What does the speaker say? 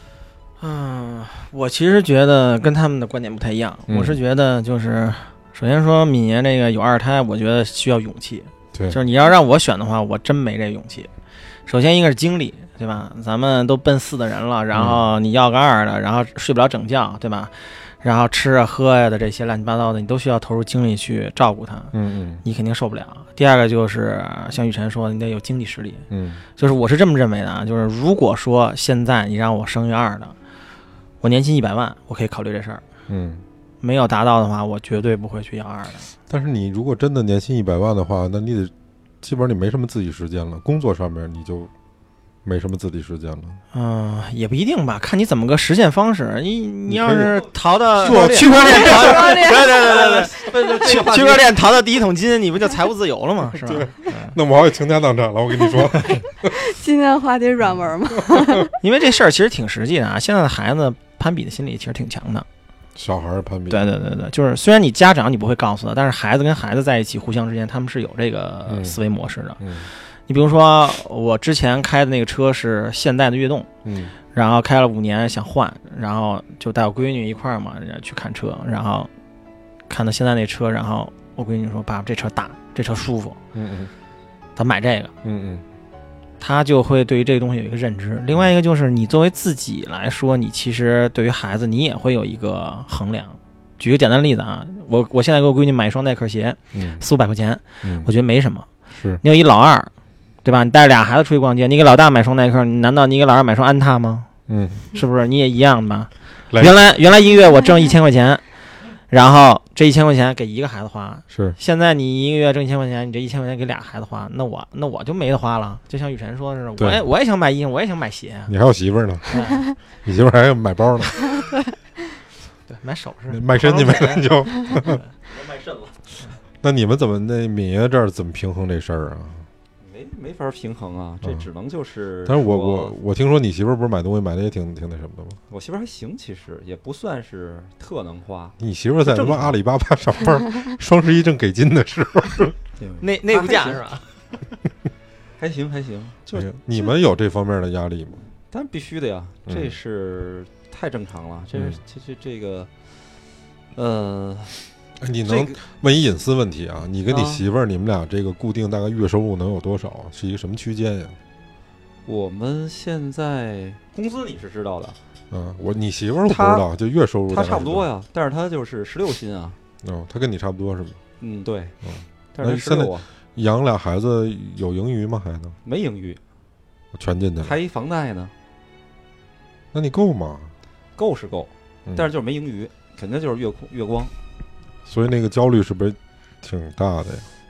嗯，我其实觉得跟他们的观点不太一样。嗯我是觉得就是，首先说敏爷这个有二胎，我觉得需要勇气。对就是你要让我选的话，我真没这勇气。首先一个是精力，对吧？咱们都奔四的人了，嗯然后你要个二的，然后睡不了整觉，对吧？然后吃啊喝呀、的这些乱七八糟的，你都需要投入精力去照顾他，嗯你肯定受不了。第二个就是像雨辰说的，你得有经济实力，嗯嗯就是我是这么认为的啊，就是如果说现在你让我生育二的，我年薪一百万，我可以考虑这事儿。嗯。没有达到的话，我绝对不会去要二的。但是你如果真的年薪一百万的话，那你得基本上你没什么自己时间了，工作上面你就没什么自己时间了。嗯，也不一定吧，看你怎么个实现方式。你你要是逃到做区块链逃，教练对对对对对对， 这个对，话区题块链逃到第一桶金，你不就财务自由了吗？ 是吧？那我也倾家荡产了，我跟你说。今天的话题软文嘛，因为这事儿其实挺实际的啊。现在的孩子攀比的心理其实挺强的。小孩儿攀比，对对对对，就是虽然你家长你不会告诉他，但是孩子跟孩子在一起互相之间，他们是有这个嗯思维模式的。嗯你比如说，我之前开的那个车是现代的悦动，嗯然后开了五年想换，然后就带我闺女一块儿嘛然后去看车，然后看到现在那车，然后我闺女说：“爸，这车大，这车舒服，嗯咱买这个。嗯嗯”她就会对于这个东西有一个认知。另外一个就是，你作为自己来说，你其实对于孩子，你也会有一个衡量。举个简单的例子啊，我我现在给我闺女买一双耐克鞋，嗯四五百块钱，嗯我觉得没什么。是你有一老二，对吧？你带着俩孩子出去逛街，你给老大买双耐克，你难道你给老二买双安踏吗？嗯是不是？你也一样的吗？来原来原来一个月我挣一千块钱，然后这一千块钱给一个孩子花，是现在你一个月挣一千块钱，你这一千块钱给俩孩子花，那我那我就没得花了。就像雨辰说的似的，对我也我也想买衣裳，我也想买鞋，你还有媳妇儿呢，对你媳妇儿还要买包呢，对，买首饰，卖身去呗，那就。卖肾了。那你们怎么那敏爷这儿怎么平衡这事儿啊？没没法平衡啊，这嗯只能就是。但是我我我听说你媳妇儿不是买东西买的也挺挺那什么的吗？我媳妇儿还行，其实也不算是特能花，你媳妇儿在他正妈常阿里巴巴上 班，双十一挣给金的时候，内内部价还行是吧？还行还行，就哎呦你们有这方面的压力吗？但必须的呀，嗯这是太正常了，这嗯是这这这个，呃，哎你这能个问一隐私问题啊？你跟你啊媳妇儿，你们俩这个固定大概月收入能有多少啊？是一个什么区间呀？我们现在工资你是知道的，嗯，我你媳妇儿我不知她道，就月收入他差不多呀。呀，但是他就是十六薪啊，嗯，她跟你差不多是吗？嗯对嗯，但是那十现在六啊，养俩孩子有盈余吗？还能没盈余，全进去了？还一房贷呢，那你够吗？够是够嗯，但是就是没盈余，肯定就是月空月光。所以那个焦虑是不是挺大的呀？